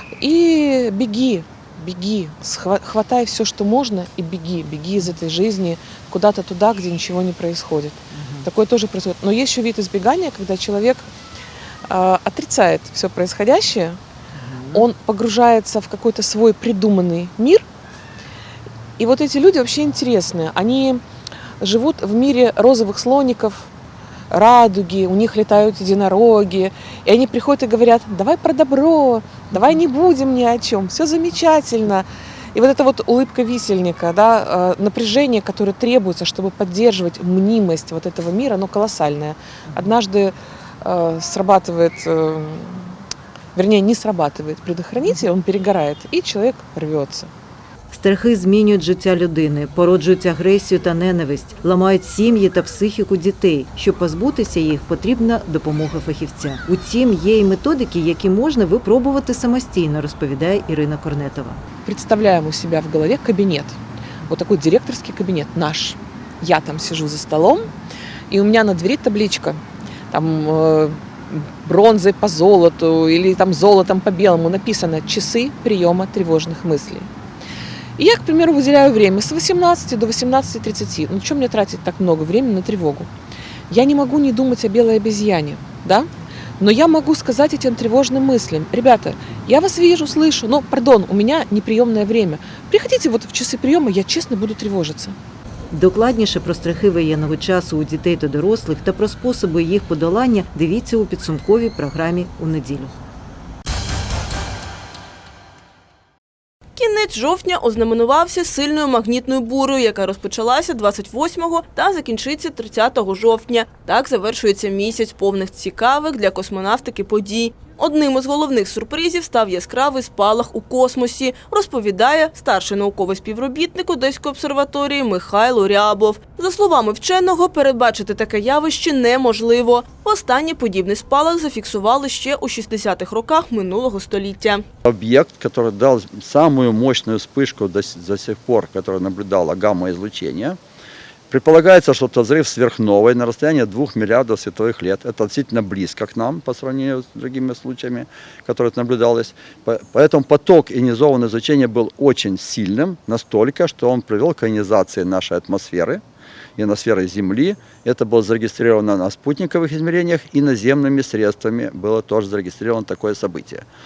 И беги, беги, хватай все, что можно, и беги, беги из этой жизни куда-то туда, где ничего не происходит. Такое тоже происходит. Но есть еще вид избегания, когда человек а, отрицает все происходящее, он погружается в какой-то свой придуманный мир. И вот эти люди вообще интересные. Они живут в мире розовых слоников, радуги, у них летают единороги. И они приходят и говорят, давай про добро, давай не будем ни о чем, все замечательно. И вот эта вот улыбка висельника, да, э, напряжение, которое требуется, чтобы поддерживать мнимость вот этого мира, оно колоссальное. Однажды э, срабатывает, э, вернее, не срабатывает предохранитель, он перегорает, и человек рвется. Страхи змінюють життя людини, породжують агресію та ненависть, ламають сім'ї та психіку дітей. Щоб позбутися їх, потрібна допомога фахівця. Утім, є і методики, які можна випробувати самостійно, розповідає Ірина Корнетова. Представляємо у себе в голові кабінет. Вот такой директорский кабинет наш. Я там сижу за столом, и у меня на двери табличка. Там э, бронзой по золоту или там золотом по белому написано «Часы приема тревожных мыслей». И я, к примеру, выделяю время с 18 до 18.30. Ну, что мне тратить так много времени на тревогу? Я не могу не думать о белой обезьяне, да? Но я могу сказать этим тревожным мыслям, ребята, я вас вижу, слышу, но, пардон, у меня неприемное время. Приходите вот в часы приема, я честно буду тревожиться. Докладніше про страхи воєнного часу у дітей та дорослих та про способи їх подолання дивіться у підсумковій програмі у неділю. Кінець жовтня ознаменувався сильною магнітною бурою, яка розпочалася 28-го та закінчиться 30 жовтня. Так завершується місяць повних цікавих для космонавтики подій. Одним із головних сюрпризів став яскравий спалах у космосі, розповідає старший науковий співробітник Одеської обсерваторії Михайло Рябов. За словами вченого, передбачити таке явище неможливо. Останній подібний спалах зафіксували ще у 60-х роках минулого століття. Об'єкт, який дав самую мощную вспышку до сих пор, которая наблюдала гамма-излучение – Предполагается, что это взрыв сверхновой на расстоянии 2 миллиардов световых лет. Это относительно близко к нам по сравнению с другими случаями, которые наблюдалось. По- Поэтому поток ионизованного излучения был очень сильным, настолько, что он привел к ионизации нашей атмосферы, ионосферы Земли. Это было зарегистрировано на спутниковых измерениях и наземными средствами было тоже зарегистрировано такое событие.